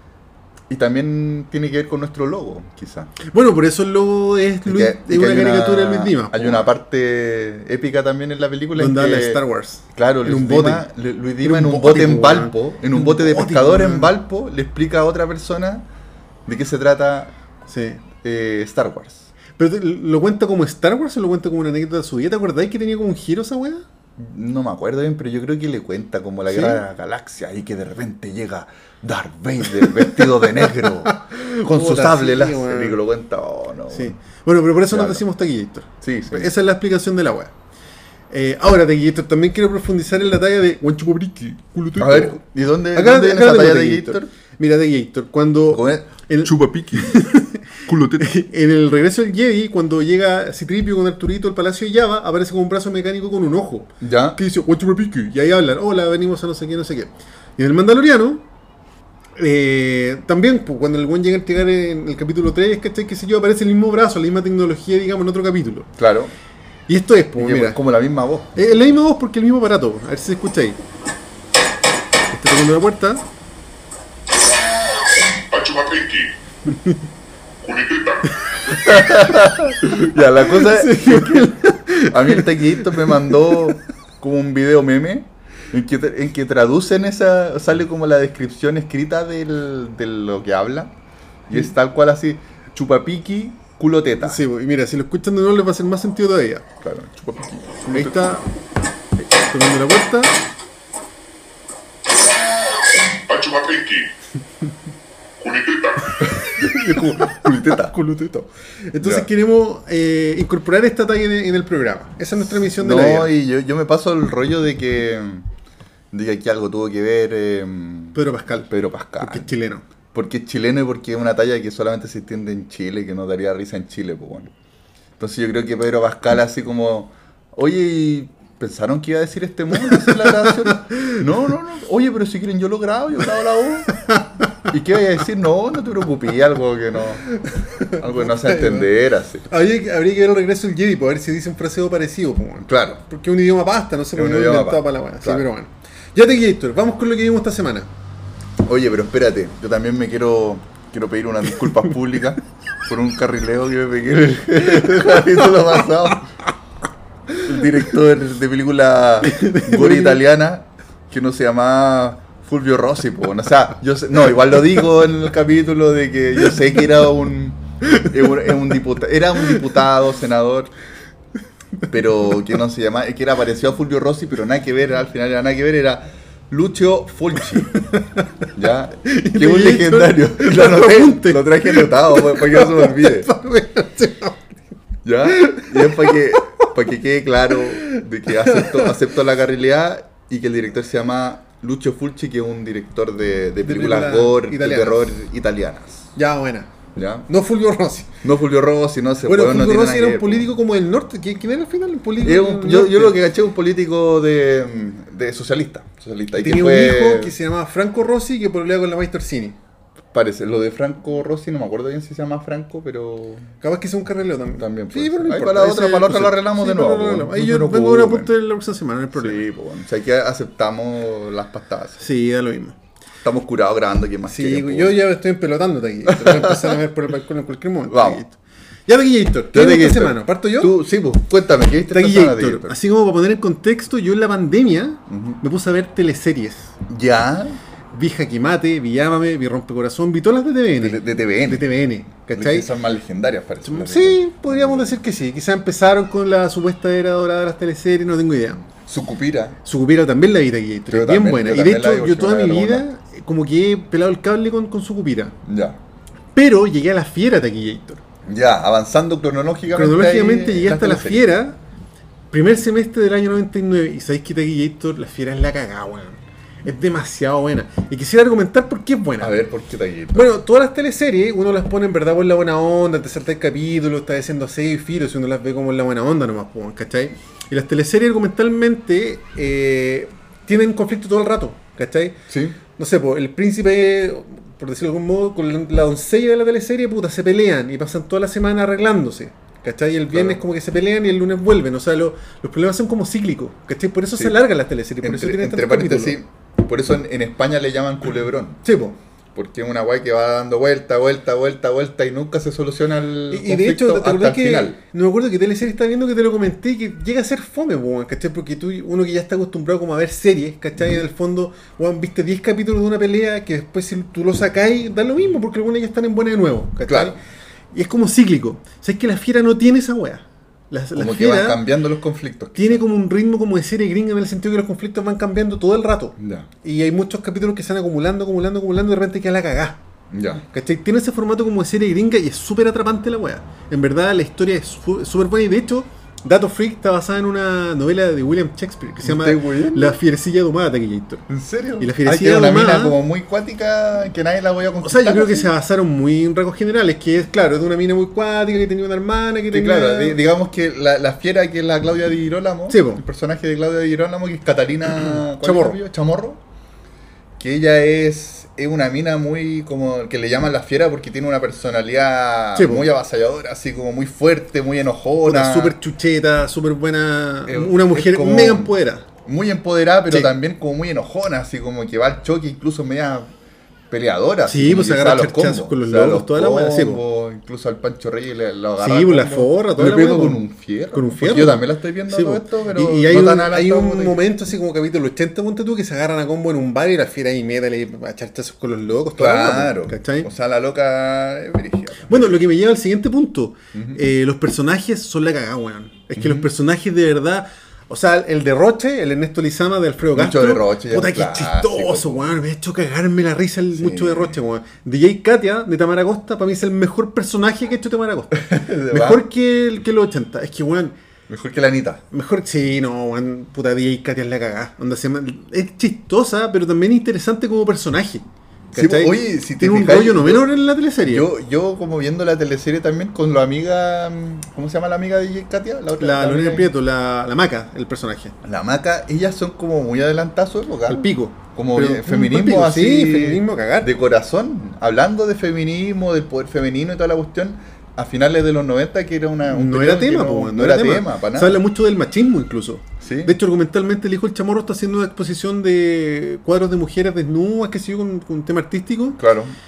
Y también tiene que ver con nuestro logo, quizá. Bueno, por eso el logo es, Luis- Que- es que una hay caricatura de Luis Dimas. Hay una parte épica también en la película. en donde habla que- de Star Wars. Claro, En Luis un bote. Dimas- Lu- Luis En un Dimas en un bote, bote en weón. Valpo, en En un bote de bote, pescador weón. en Valpo, le explica a otra persona de qué se trata Sí. eh, Star Wars. Pero te- lo cuenta como Star Wars o lo cuenta como una anécdota de su vida. ¿Te acordáis que tenía como un giro esa weá? No me acuerdo bien, pero yo creo que le cuenta como la ¿Sí? guerra de la galaxia y que de repente llega Darth Vader vestido de negro con su Puta, sable sí, láser weón. y que lo cuenta. Oh, no. Sí. Bueno, pero por eso Claro. nos decimos taquillator. Sí, sí. Esa Pues, es la explicación de la weá. Eh, ahora, Taquillator, también quiero profundizar en la talla de Guanchupobriqui, culo tuyo. Eh, A ver, ¿y dónde, acá, dónde acá viene esa tengo talla de Taquillator. Gator? Mira, Taquillator, cuando el- Chupapiqui. Culotete. en el regreso del Jedi, cuando llega Citripio con Arturito al Palacio de Java, aparece con un brazo mecánico con un ojo. Ya. Que dice, Guanchupobriqui, y ahí hablan, hola, venimos a no sé qué, no sé qué. Y en el Mandaloriano, Eh, también, pues, cuando el buen llega a entregar en el capítulo 3, ¿cachai? Que sé yo, aparece el mismo brazo, la misma tecnología, digamos, en otro capítulo. Claro. Y esto es, pues, Y que mira. es como la misma voz. Eh, la misma voz porque el mismo aparato. A ver si se escucha ahí. Este Está tocando la puerta. Pachumapenki. Cuniquita. Ya, la cosa es que a mí el taquillito me mandó como un video meme en que, en que traducen esa, sale como la descripción escrita del, de lo que habla y es tal cual así, chupapiqui, culoteta. Sí, pues, y mira, si lo escuchan de nuevo les va a hacer más sentido todavía. Claro, chupapiqui. Ahí está. Tocando la puerta. Pachumapenki. Cuniquita. Es como culoteta. Culuteta. Entonces Ya. queremos eh, incorporar esta talla en, en el programa. Esa es nuestra misión de la No, vida. y yo, yo me paso el rollo de que, de que aquí algo tuvo que ver eh, Pedro Pascal, Pedro Pascal. porque es chileno. Porque es chileno y porque es una talla que solamente se entiende en Chile y que no daría risa en Chile, pues bueno. Entonces yo creo que Pedro Pascal así como, oye, ¿y ¿pensaron que iba a decir este mundo en la grabación? No, no, no. Oye, pero si quieren yo lo grabo, yo grabo la voz. ¿Y qué vaya a decir? No, no te preocupes, algo que no, algo que no se va a entender así. Habría, habría que ver el regreso del Jedi para ver si dice un fraseo parecido. pues, bueno. Claro. Porque es un idioma pasta, no sé por Es un qué no idioma inventado pasta, para la buena. Sí, claro. pero bueno. Ya te Gator, vamos con lo que vimos esta semana. Oye, pero espérate, yo también me quiero quiero pedir unas disculpas públicas por un carrileo que me pegué en el capítulo pasado. El director de película gore italiana que no se llamaba Fulvio Rossi, po, o sea, yo sé- no, igual lo digo en el capítulo de que yo sé que era un era un- era un diputa- era un diputado, senador, pero que no se llamaba, que era parecido a Fulvio Rossi, pero nada que ver, al final era nada que ver, era Lucio Fulci. ¿Ya? Que un Gator, legendario. Lo, anoté, lo traje anotado para que no se me olvide. ¿Ya? Y es para que, para que quede claro de que acepto, acepto la carrilidad y que el director se llama Lucio Fulci, que es un director de, de películas películas gore, de italianas. terror italianas. Ya, buena. ¿Ya? No Fulvio Rossi. No Fulvio Rossi, no se bueno, Este weón, no Fulvio tiene Rossi nada era que un ver, político como del norte. ¿Quién, quién era al final? Un político. Era un- del yo, norte. yo lo que caché es un político de, de socialista. socialista y que Tenía fue- un hijo que se llamaba Franco Rossi que problema con la Maestro Cini. Parece, lo de Franco Rossi, no me acuerdo bien si se llama Franco, pero. Capaz que sea un carreleo también. También puede Sí, pero ser. no Ahí importa. para la otra- ese- para la otra lo arreglamos de para nuevo, lo arreglamos. pues, Ahí no yo se nos vengo a una ocurre. punta de la próxima semana, no hay problema. Sí, pues bueno. O sea, que aceptamos las pastadas. Sí, da lo mismo. Estamos curados grabando, ¿qué más Sí, quieren, pues, yo bueno? ya estoy empelotándote aquí. Te voy a empezar a ver por el balcón en cualquier momento. Vamos. Taquillator. Ya, Taquillator. ¿Qué Yo te vimos esta quito. semana? ¿Parto yo? Tú, sí, pues cuéntame, ¿qué viste esta semana, Taquillator. Taquillator? Así como para poner en contexto, yo en la pandemia me puse a ver teleseries. Ya, Vi Jaquimate, vi Llámame, vi Rompecorazón, vi todas las de TVN. de, de TVN. De TVN, ¿Cachai? ¿cachai? Son más legendarias, parece. las de- Sí, podríamos decir que sí. Quizás empezaron con la supuesta era dorada de las teleseries, no tengo idea. Sucupira. Sucupira también la vi Taquillator, Yo bien también, buena. yo Y de también la hecho, vi, yo porque toda me mi la vida eh, como que he pelado el cable con, con Sucupira. Ya. Pero llegué a la fiera Taquillator. Ya, avanzando cronológicamente. Cronológicamente ahí llegué las hasta la teleseries. fiera, primer semestre del año 99. Y sabéis que Taquillator, la fiera es la cagada, weón. Es demasiado buena. Y quisiera argumentar por qué es buena. A ver, ¿por qué Taquillator? Bueno, todas las teleseries uno las pone en verdad por la buena onda, te salta el capítulo, está diciendo seis filos y uno las ve como en la buena onda nomás, po, ¿cachai? Y las teleseries argumentalmente eh, tienen conflicto todo el rato, ¿cachai? Sí. No sé, po, el príncipe, por decirlo de algún modo, con la doncella de la teleserie, puta, se pelean y pasan toda la semana arreglándose. ¿Cachai? Y el viernes Claro. como que se pelean y el lunes vuelven. O sea, lo- los problemas son como cíclicos. ¿Cachai? Por eso Sí. se alargan las teleseries. Por eso Entre, tienen entre tantos capítulos. paréntesis, por eso en, en España le llaman culebrón. Sí, po. Porque es una guay que va dando vuelta, vuelta, vuelta, vuelta y nunca se soluciona el Y- Y, conflicto de hecho, ¿te hasta acordás el que.? final. No me acuerdo que teleserie está viendo que te lo comenté que llega a ser fome, po, weón, ¿cachai? Porque tú, uno que ya está acostumbrado como a ver series, ¿cachai? En el fondo, weón, viste 10 capítulos de una pelea que después si tú lo sacáis, da lo mismo porque algunos ya están en buena de nuevo, ¿cachai? Claro. Y es como cíclico. O sea, es que la fiera no tiene esa weá. La, la Como que van fiera cambiando los conflictos. tiene como un ritmo como de serie gringa en el sentido que los conflictos van cambiando todo el rato. Ya, Y hay muchos capítulos que se van acumulando, acumulando, acumulando y de repente queda la cagá. ya. ¿Cachai? Tiene ese formato como de serie gringa y es súper atrapante la weá. En verdad, la historia es su- súper buena y de hecho, Dato Freak está basada en una novela de William Shakespeare que se ¿Me llama estáis weyando? La fierecilla domada Taquillator. ¿En serio? Y la Hay fierecilla que una domada- mina como muy cuática que nadie la voy a O conquistar. sea, yo creo que así. se basaron muy en rasgos generales, que es, claro, es de una mina muy cuática que tenía una hermana, que Sí, tenía... claro, di- digamos que la, la fiera que es la Claudia Di Girolamo, Sí, po. el personaje de Claudia Di Girolamo, que es Catalina ¿cuál es Chamorro. el apellido? Chamorro, que ella es es una mina muy como que le llaman la fiera porque tiene una personalidad Sí, po. muy avasalladora, así como muy fuerte, muy enojona. Una súper chucheta, súper buena. Eh, Una es mujer como- mega empoderada. Muy empoderada, pero Sí. también como muy enojona, así como que va al choque, incluso media peleadora. Sí, así, pues, y agarra se da charchazos combos, con los se da locos, toda la wea, sí, po. combos, Incluso al Pancho Reyes le lo Sí, agarra. pues, la combo. forra, toda Le la pego wea, con po. un fierro. Con un porque fierro. Yo también la estoy viendo Sí, todo po. esto, pero y, y hay no un, tan hay adelantado, un puta, que- momento así como capítulo 80, ponte tú, que se agarran a combo en un bar y la fiera ahí mete a charchazos con los locos. toda la wea, Claro. pues, ¿cachai? O sea, la loca es brígida. pues. Bueno, lo que me lleva al siguiente punto. Eh, los personajes son la cagada, weón. Es que los personajes de verdad. O sea, el derroche, el Ernesto Lizama de Alfredo Mucho Castro. derroche, ya puta, un que clásico, chistoso, po. weón. Me ha hecho cagarme la risa el Sí. mucho derroche, weón. DJ Katia de Tamara Costa, para mí es el mejor personaje que ha hecho Tamara Costa. ¿De mejor verdad? que el, que los 80. Es que, weón. Mejor que la Anita. Mejor, sí, no, weón. Puta, DJ Katia es la cagada. Onda, se llama- es chistosa, pero también interesante como personaje. Sí, po, ¿Cachai? oye, si te Tiene un fijas, rollo yo- no menor en la teleserie. Yo, yo como viendo la teleserie también con la amiga, mm, ¿cómo se llama la amiga de J. Katia? otra, La amiga Lorena de- Prieto, la, la maca, el personaje. La Maca, ellas son como muy adelantadas a su época. Al pico. Como Pero, eh, mm, feminismo al pico, así. Sí, feminismo a cagar. De corazón. Hablando de feminismo, del poder femenino y toda la cuestión, a finales de los 90 que era una, un no periodo era que tema, no, po, no era tema, para nada. Se habla mucho del machismo incluso. Sí. De hecho, argumentalmente, el hijo del chamorro está haciendo una exposición de cuadros de mujeres desnudas, que sé yo, con, con un tema artístico. Claro.